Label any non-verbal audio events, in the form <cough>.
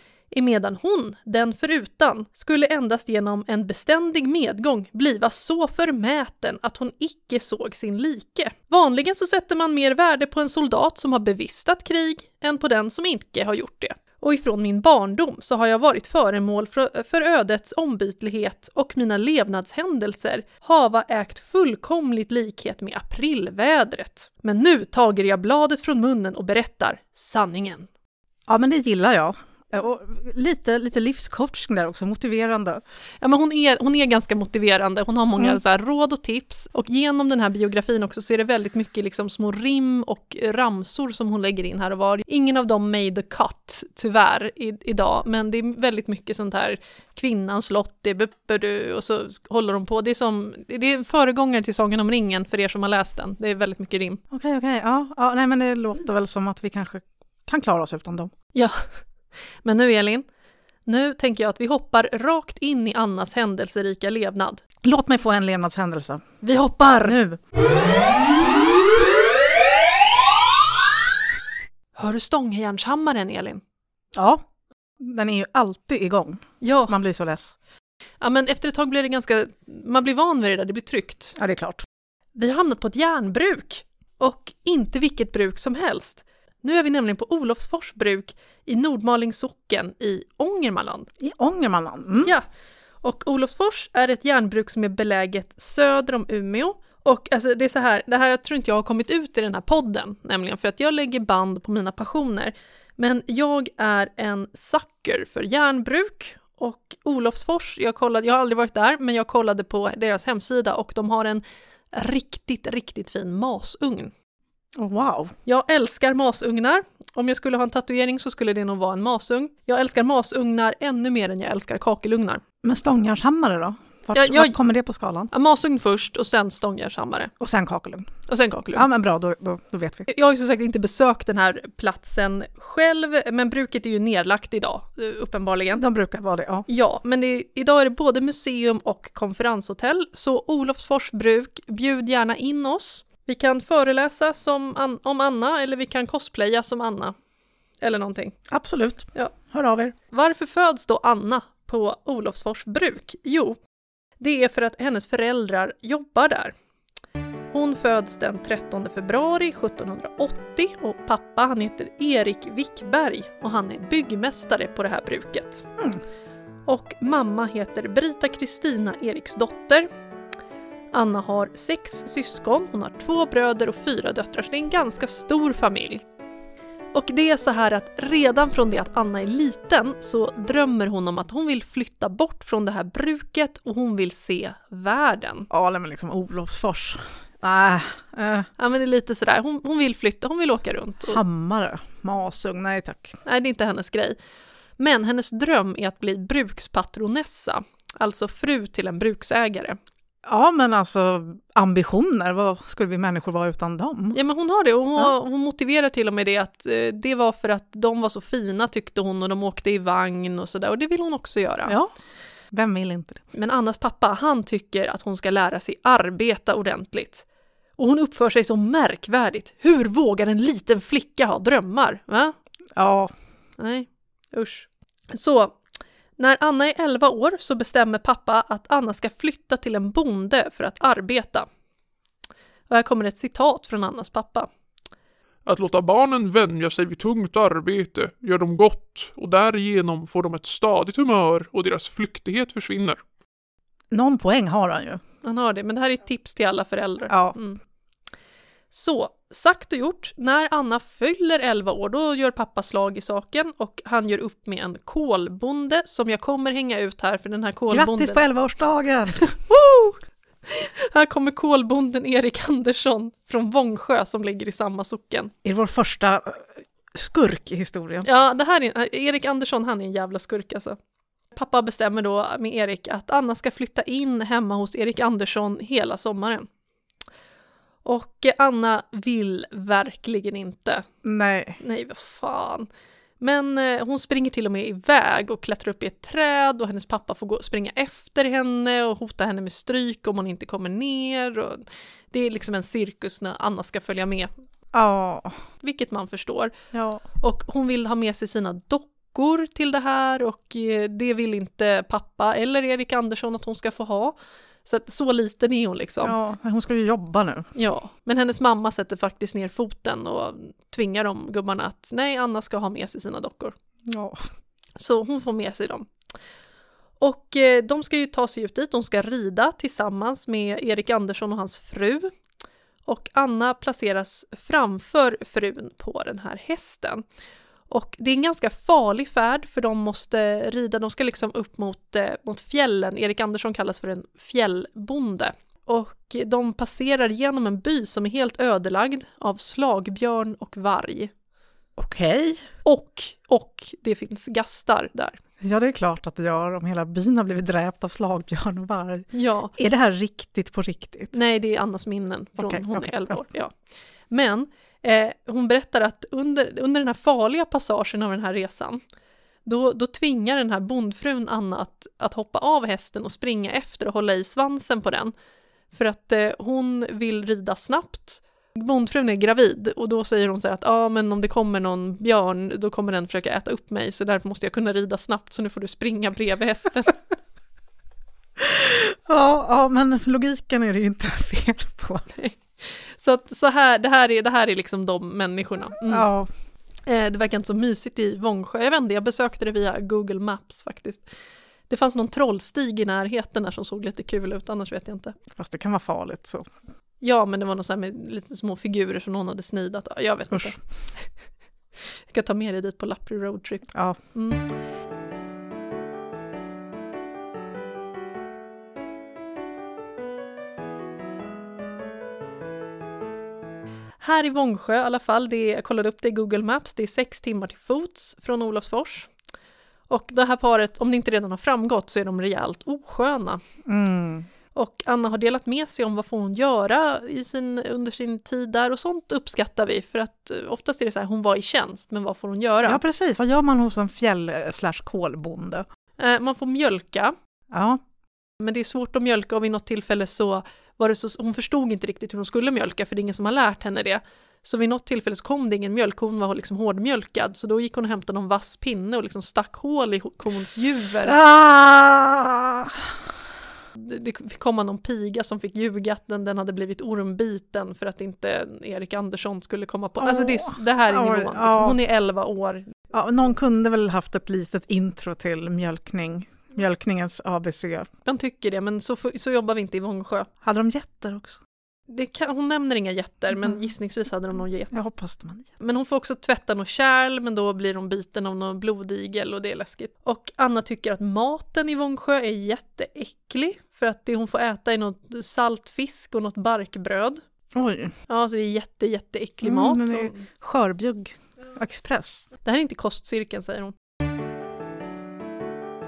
Emedan hon, den förutan, skulle endast genom en beständig medgång bliva så förmäten att hon icke såg sin like. Vanligen så sätter man mer värde på en soldat som har bevistat krig än på den som icke har gjort det. Och ifrån min barndom så har jag varit föremål för, för ödets ombytlighet och mina levnadshändelser hava ägt fullkomligt likhet med aprilvädret. Men nu tager jag bladet från munnen och berättar sanningen. Ja, men det gillar jag. Eh, Och lite, lite livscoaching där också, motiverande. Ja, men hon, är, hon är ganska motiverande, hon har många Mm. så här, råd och tips. Och genom den här biografin också så är det väldigt mycket liksom, små rim och ramsor som hon lägger in här och var. Ingen av dem made the cut, tyvärr, i, idag. Men det är väldigt mycket sånt här kvinnans lott, det är buppe du och så håller hon på. Det är, som, det är en föregångare till Sången om ringen för er som har läst den. Det är väldigt mycket rim. Okej, okej. Ja, ja, nej, men det låter väl som att vi kanske kan klara oss utan dem. Ja, men nu Elin, nu tänker jag att vi hoppar rakt in i Annas händelserika levnad. Låt mig få en levnadshändelse. Vi hoppar! Nu! Hör du stångjärnshammaren Elin? Ja, den är ju alltid igång. Ja. Man blir så less. ja, men efter ett tag blir det ganska, man blir van vid det där, det blir tryggt. Ja, det är klart. Vi har hamnat på ett järnbruk. Och inte vilket bruk som helst. Nu är vi nämligen på Olofsfors bruk i Nordmalings socken i Ångermanland. I Ångermanland. Mm. Ja, och Olofsfors är ett järnbruk som är beläget söder om Umeå. Och alltså, det är så här, det här tror inte jag har kommit ut i den här podden, nämligen för att jag lägger band på mina passioner. Men jag är en sucker för järnbruk och Olofsfors, jag kollade, jag har aldrig varit där, men jag kollade på deras hemsida och de har en riktigt, riktigt fin masugn. Oh, wow. Jag älskar masugnar. Om jag skulle ha en tatuering så skulle det nog vara en masugn. Jag älskar masugnar ännu mer än jag älskar kakelugnar. Men stångjärnshammare då? Vart, Ja, jag- vart kommer det på skalan? Ja, Masugn först och sen stångjärnshammare Och sen kakelugn. och sen kakelugn. Ja, men bra, då, då, då vet vi. Jag har ju som sagt inte besökt den här platsen själv, men bruket är ju nedlagt idag, eh, uppenbarligen. De brukar vara det, ja. Ja, men det, idag är det både museum och konferenshotell, så Olofsfors bruk, bjud gärna in oss. Vi kan föreläsa som an- om Anna eller vi kan cosplaya som Anna. Eller någonting. Absolut. Ja. Hör av er. Varför föds då Anna på Olofsfors bruk? Jo, det är för att hennes föräldrar jobbar där. Hon föds den 13 februari 1780 och pappa han heter Erik Wickberg och han är byggmästare på det här bruket. Mm. Och mamma heter Brita Kristina Eriksdotter. Anna har sex syskon, hon har två bröder och fyra döttrar, så det är en ganska stor familj. Och det är så här att redan från det att Anna är liten så drömmer hon om att hon vill flytta bort från det här bruket och hon vill se världen. Ja, nej, men liksom Olofsfors. Nej, eh, Ja men det är lite sådär, hon, hon vill flytta, hon vill åka runt. Och, Hammare, Masugn, nej tack. nej, det är inte hennes grej. Men hennes dröm är att bli brukspatronessa, alltså fru till en bruksägare. Ja, men alltså ambitioner, vad skulle vi människor vara utan dem? Ja men hon har det och hon, Ja. hon motiverar till och med det att eh, det var för att de var så fina tyckte hon och de åkte i vagn och sådär och det vill hon också göra. Ja. Vem vill inte det? Men Annas pappa, han tycker att hon ska lära sig arbeta ordentligt. Och hon uppför sig så märkvärdigt. Hur vågar en liten flicka ha drömmar? Va? Ja, Nej, usch. Så, när Anna är 11 år så bestämmer pappa att Anna ska flytta till en bonde för att arbeta. Och här kommer ett citat från Annas pappa. Att låta barnen vänja sig vid tungt arbete gör dem gott och därigenom får de ett stadigt humör och deras flyktighet försvinner. någon poäng har han ju. Han har det, men det här är ett tips till alla föräldrar. Ja. Mm. Så, sagt och gjort, när Anna fyller 11 år då gör pappa slag i saken och han gör upp med en kolbonde som jag kommer hänga ut här för den här kolbonden. Grattis på 11-årsdagen! Här kommer kolbonden Erik Andersson från Vångsjö som ligger i samma socken. är vår första eh, skurk i historien. Ja, det här är, äh, Erik Andersson han är en jävla skurk alltså. Pappa bestämmer då med Erik att Anna ska flytta in hemma hos Erik Andersson hela sommaren. Och eh, Anna vill verkligen inte. Nej, Nej, vad fan. Men eh, hon springer till och med iväg och klättrar upp i ett träd och hennes pappa får gå, springa efter henne och hota henne med stryk om hon inte kommer ner. Och det är liksom en cirkus när Anna ska följa med, ja, vilket man förstår. ja. Och hon vill ha med sig sina dockor till det här och eh, det vill inte pappa eller Erik Andersson att hon ska få ha. Så att så liten är hon liksom. Ja. ja. Hon ska ju jobba nu. Men hennes mamma sätter faktiskt ner foten och tvingar de gubbarna att nej, Anna ska ha med sig sina dockor. Ja. Så hon får med sig dem. Och eh, de ska ju ta sig ut dit, de ska rida tillsammans med Erik Andersson och hans fru. Och Anna placeras framför frun på den här hästen. Och det är en ganska farlig färd för de måste rida, de ska liksom upp mot, eh, mot fjällen. Erik Andersson kallas för en fjällbonde. Och de passerar genom en by som är helt ödelagd av slagbjörn och varg. Okej. Och, och det finns gastar där. Ja, det är klart att det gör om hela byn har blivit dräpt av slagbjörn och varg. Ja. Är det här riktigt på riktigt? Nej, det är Annas minnen från Okej, hon okej, är 11 ja. år. Ja. Men Eh, hon berättar att under, under den här farliga passagen av den här resan, då, då tvingar den här bondfrun Anna att, att hoppa av hästen och springa efter och hålla i svansen på den. För att eh, hon vill rida snabbt. Bondfrun är gravid och då säger hon så här att ja ah, men om det kommer någon björn då kommer den försöka äta upp mig så därför måste jag kunna rida snabbt så nu får du springa bredvid hästen. <laughs> Ja, ja, men logiken är det ju inte <laughs> fel på. så att så här, det här är, det här är liksom de människorna. Mm. Ja, Eh, Det verkar inte så mysigt i Vångsjö. Jag vet inte, jag besökte det via Google Maps faktiskt. Det fanns någon trollstig i närheten där som såg lite kul ut, annars vet jag inte. fast det kan vara farligt så. Ja, men det var något så här med lite små figurer som någon hade snidat. Jag vet Usch. inte. <laughs> Jag ska ta med dig dit på Lappri Roadtrip. Ja, Mm. Här i Vångsjö i alla fall, det är, jag kollade upp det i Google Maps, det är sex timmar till fots från Olofsfors. Och det här paret, om det inte redan har framgått, så är de rejält osköna. mm. Och Anna har delat med sig om vad får hon göra i sin, under sin tid där och sånt uppskattar vi för att eh, oftast är det så här, hon var i tjänst, men vad får hon göra? ja precis. Vad gör man hos en fjäll eh, slash kolbonde? Eh, man får mjölka, Ja, Men det är svårt att mjölka och vid något tillfälle så var det så, hon förstod inte riktigt hur hon skulle mjölka för det är ingen som har lärt henne det. Så vid något tillfälle så kom det ingen mjölk, hon var liksom hårdmjölkad. Så då gick hon och hämtade någon vass pinne och liksom stack hål i ho- kons juver. Ah! Det, det kom någon piga som fick ljuga att den, den hade blivit ormbiten för att inte Erik Andersson skulle komma på. Alltså det, är s- det här är Åh, nivån. ja. Liksom. Hon är 11 år. Ja, någon kunde väl haft ett litet intro till mjölkning, mjölkningens ABC. Man tycker det, men så, f- så jobbar vi inte i Vångsjö. Hade de getter också? Det kan, hon nämner inga jätter, men Mm. gissningsvis hade de någon get. Jag hoppas det. Man... Men hon får också tvätta något kärl, men då blir hon biten av någon blodigel och det är läskigt. Och Anna tycker att maten i Vångsjö är jätteäcklig, för att det hon får äta är något salt fisk och något barkbröd. Oj, Ja, så det är jätte, jätteäcklig Mm, mat. men det är- Och skörbjugg express. Det här är inte kostcirkeln, säger hon.